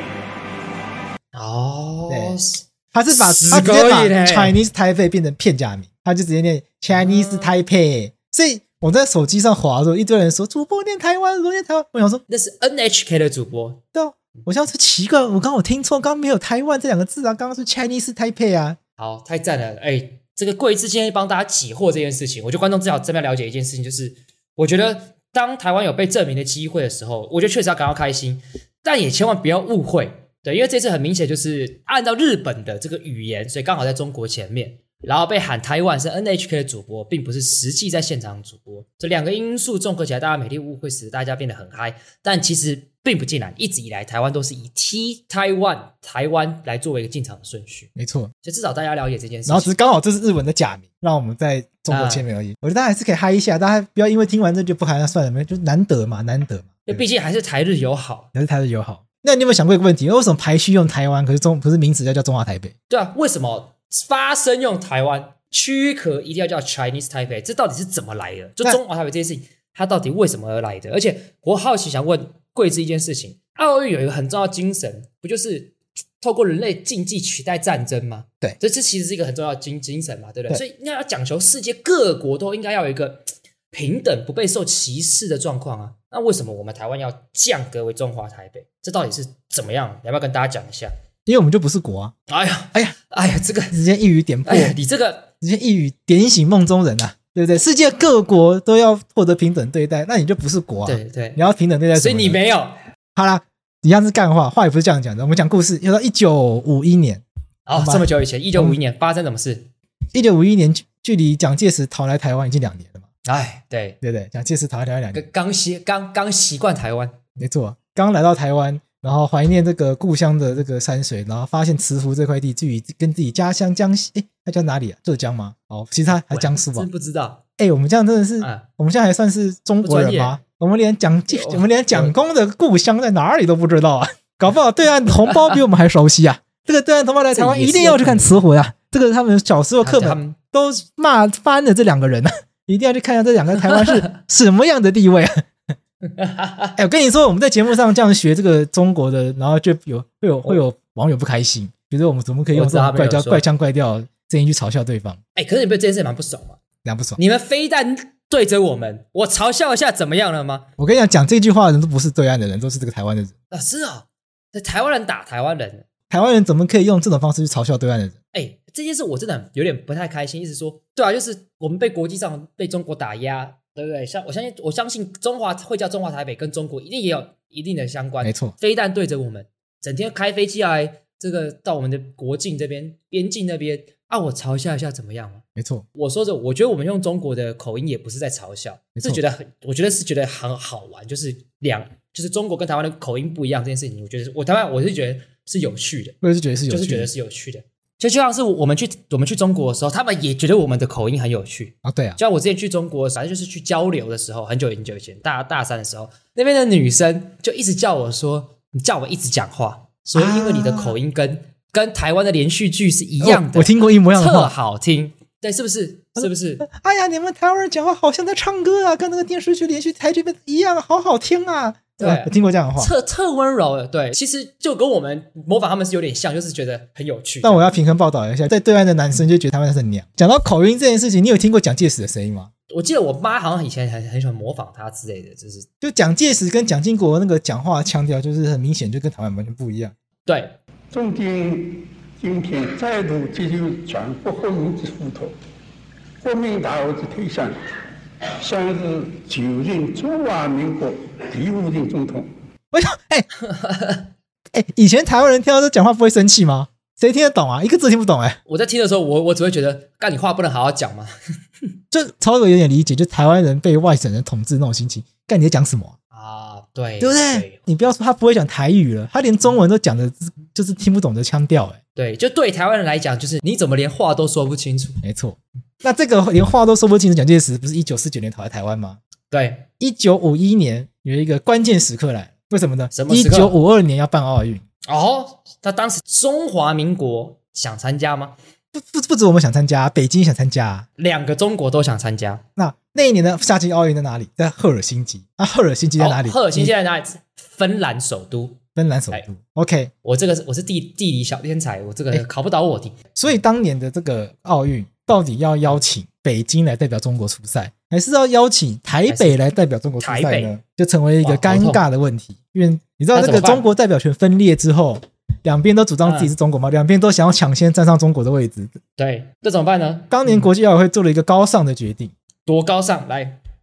哦，对是他是把死他直接狗把眼欸 Chinese Taipei 变成片假名，他就直接念 Chinese 嗯 Taipei。所以我在手机上滑的时候，一堆人说主播念台湾，主播念台湾，我想说，那是 NHK 的主播，对啊，我想说奇怪，我刚刚我听错，刚刚没有台湾这两个字啊，刚刚是 Chinese Taipei 啊。好，太赞了！哎，这个贵志今天帮大家解惑这件事情，我觉得观众至少这边了解一件事情，就是我觉得当台湾有被证明的机会的时候，我觉得确实要感到开心，但也千万不要误会，对，因为这次很明显就是按照日本的这个语言，所以刚好在中国前面。然后被喊台湾是 NHK 的主播，并不是实际在现场主播。这两个因素综合起来，大家美丽误会使大家变得很嗨，但其实并不尽然。一直以来，台湾都是以 T 台湾台湾来作为一个进场的顺序。没错，就至少大家了解这件事情。然后只是刚好这是日文的假名，让我们在中啊国签名而已。我觉得大家还是可以嗨一下，大家不要因为听完这就不嗨，那算了，没就难得嘛，难得嘛。因为毕竟还是台日友好，还是台日友好。那你有没有想过一个问题？为什么排序用台湾，可是中不是名字要叫中华台北？对啊，为什么发声用台湾躯壳一定要叫 Chinese Taipei？这到底是怎么来的？就那中华台北这件事情，它到底为什么而来的？而且我好奇想问贵志一件事情：奥运有一个很重要的精神，不就是透过人类竞技取代战争吗？对这这其实是一个很重要的精精神嘛，对不对？对所以应该要讲求世界各国都应该要有一个平等、不被受歧视的状况啊。那为什么我们台湾要降格为中华台北？这到底是怎么样？要不要跟大家讲一下？因为我们就不是国啊！哎呀，哎呀，哎呀，这个，直接一语点破，哎呀，你这个，直接一语点醒梦中人啊，对不对？世界各国都要获得平等对待，那你就不是国啊！对对你，要平等对待什所以么呢，你没有好啦，一样是干话，话也不是这样讲的。我们讲故事，要到一九五一年，哦，吧这么久以前，一九五一年发生什么事？一九五一年距距离蒋介石逃来台湾已经两年了嘛，哎，对，对不对？蒋介石逃来台湾两年刚，刚习刚刚习惯台湾，没错，刚来到台湾，然后怀念这个故乡的这个山水，然后发现慈湖这块地距离跟自己家乡江西，哎，它叫哪里啊？浙江吗？哦，其实它还江苏吧真。不知道，哎，我们这样真的是，嗯我们现在还算是中国人不专吗？我们连蒋介，有 我们连蒋公的故乡在哪里都不知道 啊！搞不好对岸同胞比我们还熟悉啊！这个对岸同胞来台湾这也一是定要去看慈湖啊！这个他们小时候课他本们都骂翻了这两个人啊， 一定要去看一下这两个台 湾是什么样的地位啊！哎，我跟你说，我们在节目上这样学这个中国的，然后就有会有会有网友不开心，觉得我们怎么可以用我知这道种怪他们调有说怪腔怪调的声音去嘲笑对方，哎，可是你对这件事蛮不爽嘛？这样不爽。你们非但对着我们，我嘲笑一下怎么样了吗？我跟你讲，讲这句话的人都不是对岸的人，都是这个台湾的人。啊，是哦，那台湾人打台湾人，台湾人怎么可以用这种方式去嘲笑对岸的人？哎、这件事我真的有点不太开心，意思说，对啊，就是我们被国际上被中国打压，对不对？像我相信，我相信中华会叫中华台北跟中国一定也有一定的相关，没错非但对着我们，整天开飞机来，这个到我们的国境这边、边境那边啊，我嘲笑一下怎么样嘛？没错，我说着，我觉得我们用中国的口音也不是在嘲笑，没错是觉得很，我觉得是觉得很好玩，就是两，就是中国跟台湾的口音不一样这件事情，我觉得是我台湾我是觉得是有趣的。我也是觉得是有就趣的，是觉得是有趣的。就就像是我们去我们去中国的时候，他们也觉得我们的口音很有趣。啊，对啊就，像我之前去中国，反正就是去交流的时候，很久很久以前，大大三的时候，那边的女生就一直叫我说：“你叫我一直讲话，说因为你的口音跟、跟台湾的连续剧是一样的，啊哦我我听过一模一样的特话，好听。”对，是不是？是不 是？哎呀，你们台湾人讲话好像在唱歌啊，跟那个电视剧连续台剧一样，好好听啊。对吧有听过这样的话。特特温柔的，对，其实就跟我们模仿他们是有点像，就是觉得很有趣。但我要平衡报道一下，在对岸的男生就觉得台湾男生很娘。讲到口音这件事情，你有听过蒋介石的声音吗？我记得我妈好像以前很很喜欢模仿他之类的，就是就蒋介石跟蒋经国那个讲话腔调，就是很明显就跟台湾完全不一样。对，中定今天再度接受全国国民之付托，国民大会之推选，向是就任中华民国第五任总统。我想，哎、哎、以前台湾人听到这讲话不会生气吗？谁听得懂啊？一个字听不懂哎、我在听的时候，我我只会觉得，干你话不能好好讲吗？就超哥有点理解，就台湾人被外省人统治那种心情。干你在讲什么啊、啊，对，对不对？对？你不要说他不会讲台语了，他连中文都讲的，就是听不懂的腔调哎、对，就对台湾人来讲，就是你怎么连话都说不清楚？没错，那这个连话都说不清的蒋介石，不是一九四九年逃来台湾吗？对，一九五一年有一个关键时刻来了，为什么呢什？么一时刻九五二年要办奥运，哦，他当时中华民国想参加吗？不不不止我们想参加，北京也想参加、啊。两个中国都想参加。那那一年的夏季奥运在哪里？在赫尔辛基。啊，赫尔辛基在哪里？嗯哦赫尔辛基在哪里？芬兰首都。芬兰首哎都。OK，我这个是我是地地理小天才，我这哎个考不倒我的。所以当年的这个奥运到底要邀请北京来代表中国出赛，还是要邀请台北来代表中国出还赛是台呢北？就成为一个哇尴头尬的问题，因为你知道那这怎个么办中国代表权分裂之后，两边都主张自己是中国嘛，两边都想要抢先站上中国的位置。对，这怎么办呢？当年国际奥委会做了一个高尚的决定，多高尚！来，